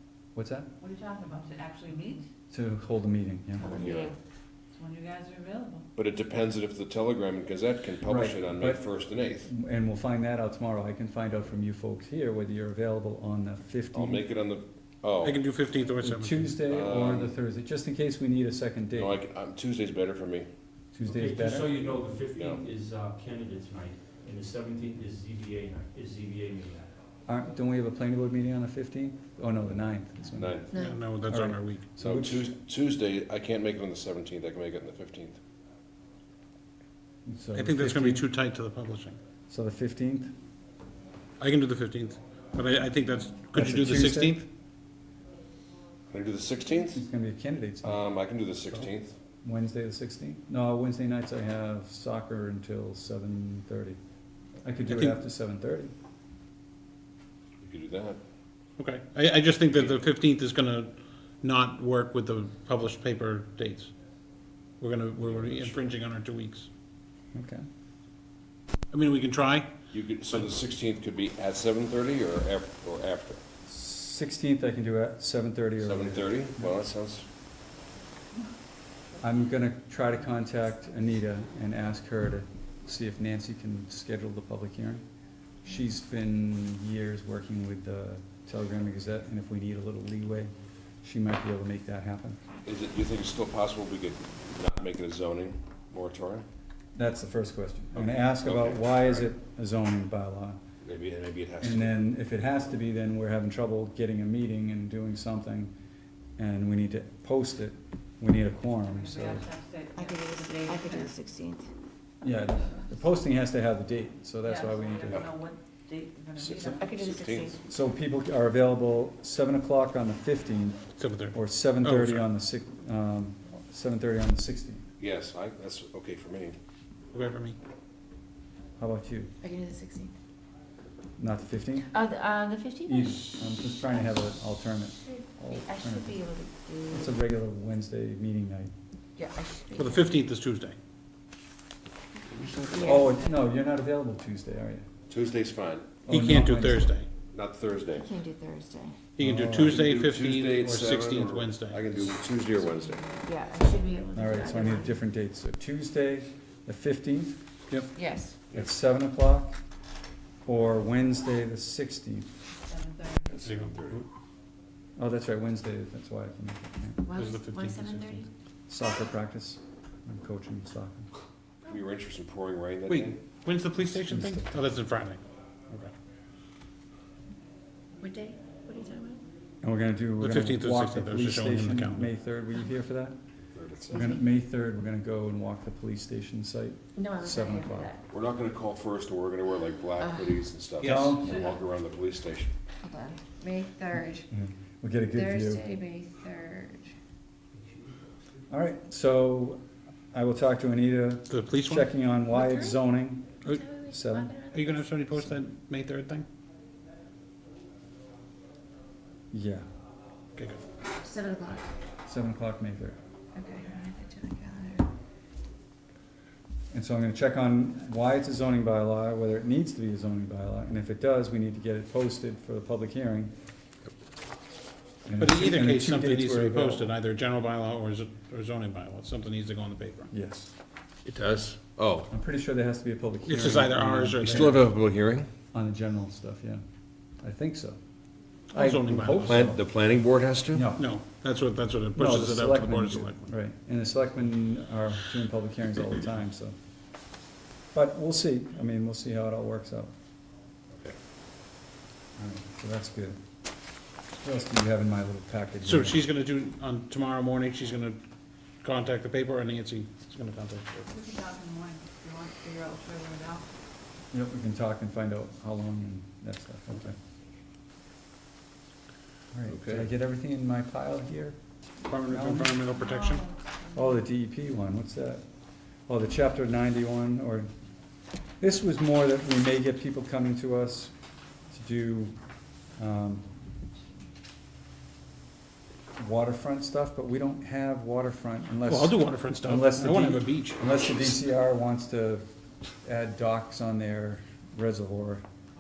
What's that? what are you talking about, to actually meet? To hold a meeting, yeah. Um, yeah. It's when you guys are available. But it depends if the Telegram and Gazette can publish Right, it on May but- first and eighth. And we'll find that out tomorrow. I can find out from you folks here whether you're available on the I'll make fifteenth, it on the, oh, I can do fifteenth or the seventeenth. Tuesday or the Um, Thursday, just in case we need a second no, I, date. can- um, Tuesday's better for me. Tuesday's Okay, Just so better. you know, the fifteenth is uh, candidates night, and the seventeenth is ZBA night, is ZBA meeting. Aren't, don't we have a planning board meeting on the fifteenth? Oh, no, the ninth. Nine. No, that's on our week. So So which, Tues- Tuesday, I can't make it on the seventeenth, I can make it on the fifteenth. so I think that's gonna be 15th? too tight to the publishing. So the fifteenth? I can do the fifteenth, but I, I think that's, could That's you a do the Tuesday? sixteenth? Can I do the sixteenth? It's gonna be a candidate's night. Um, I can do the sixteenth. Wednesday the sixteenth? No, Wednesday nights I have soccer until seven thirty. I could I do it think- after seven thirty. You could do that. Okay, I, I just think that the fifteenth is gonna not work with the published paper dates. We're gonna, we're gonna be infringing on our two weeks. Okay. I mean, we can try, You could, so the sixteenth could be at seven thirty or af, or after? Sixteenth I can do at seven thirty or Seven later. thirty? Well, that sounds, I'm gonna try to contact Anita and ask her to see if Nancy can schedule the public hearing. She's been years working with the Telegram and Gazette, and if we need a little leeway, she might be able to make that happen. is it, you think it's still possible we could not make it a zoning moratorium? That's the first question. I'm gonna Okay, ask about okay, why is it alright. a zoning bylaw? Maybe, maybe it has to. And then if it has to be, then we're having trouble getting a meeting and doing something, and we need to post it, we need a quorum, so. We have to have to- I could do the, I could do the sixteenth. Yeah, the posting has to have the date, so that's Yeah, why we so need don't to. know what date we're gonna Six- meet on. I could do the 16th. sixteenth. So people are available seven o'clock on the fifteenth, seven thirty. or seven thirty Oh, sorry. on the six, um, seven thirty on the sixteenth. Yes, I, that's okay for me. Okay for me. How about you? I can do the sixteenth. Not the fifteenth? Uh, the, uh, the fifteenth? Either, I'm just trying to have an alternate. I should be able It's to a do, regular Wednesday meeting night. yeah, I should be. Well, the fifteenth is Tuesday. Yeah. Oh, no, you're not available Tuesday, are you? Tuesday's fine, Oh, He can't not do Wednesday. Thursday. not Thursday. I can't do Thursday. He can Oh, do I can I Tuesday, can do Tuesday fifteenth, at or seven, sixteenth, or I Wednesday. can do Tuesday or Wednesday. Yeah, I should be able to do All right, so I either need one. different dates. So Tuesday, the fifteenth, Yes, at seven o'clock, or Wednesday, the sixteenth. Seven thirty. At seven thirty. Oh, that's right, Wednesday, that's why I can make it. yeah. why Those are was, the why 15th and seven thirty? Soccer practice, I'm coaching soccer. We were interested in pouring rain that Wait, day. when's the police station thing? Oh, that's in Friday. Okay. What day? What are you talking about? And we're gonna do, we're The gonna 15th or walk the 16th, I was police just showing them the station, calendar. May third, were you here for that? Third at We're seven. gonna, May third, we're gonna go and walk the police station site. No, I was not Seven here for o'clock. that. We're not gonna call first, or we're gonna wear like black Ugh. hoodies and stuff. Yes. And walk around the police station. Hold on, May third, Mm-hmm. We'll get a good view. Thursday, May third. All right, so I will talk to Anita, The police one? checking on why What it's time? zoning. Oh, seven. Are you gonna have somebody post that May third thing? Yeah, Okay, good. Seven o'clock, seven o'clock, May third. okay, I have to check my calendar. And so I'm gonna check on why it's a zoning bylaw, whether it needs to be a zoning bylaw, and if it does, we need to get it posted for the public hearing. And But in the- either and the case, two something dates needs to were be available. posted, either general bylaw or z- or zoning bylaw, something needs to go on the paper. Yes, It does? Oh. I'm pretty sure there has to be a public hearing. This is either ours or You still have theirs. a public hearing? On the general stuff, yeah, I think so. On I zoning hope bylaws. so. Plan, the planning board has to? No. No, that's what, that's what it No, pushes it up to the selectmen board of do. selectmen. Right, and the selectmen are doing public hearings all the time, so. But we'll see, I mean, we'll see how it all works out. Okay. All right, so that's good. What else do you have in my little package? So here? she's gonna do, on tomorrow morning, she's gonna contact the paper, or Nancy is gonna contact the paper. We can talk in the morning if you want to figure out, figure it out. Yep, we can talk and find out how long and that stuff, okay. All right, did I Okay. get everything in my pile here? Department of Environmental Protection. Oh, the DEP one, what's that? Oh, the chapter ninety-one, or, this was more that we may get people coming to us to do, um, waterfront stuff, but we don't have waterfront unless. Well, I'll do waterfront stuff. Unless I the wanna D- have a beach. Unless the DCR wants to add docks on their reservoir.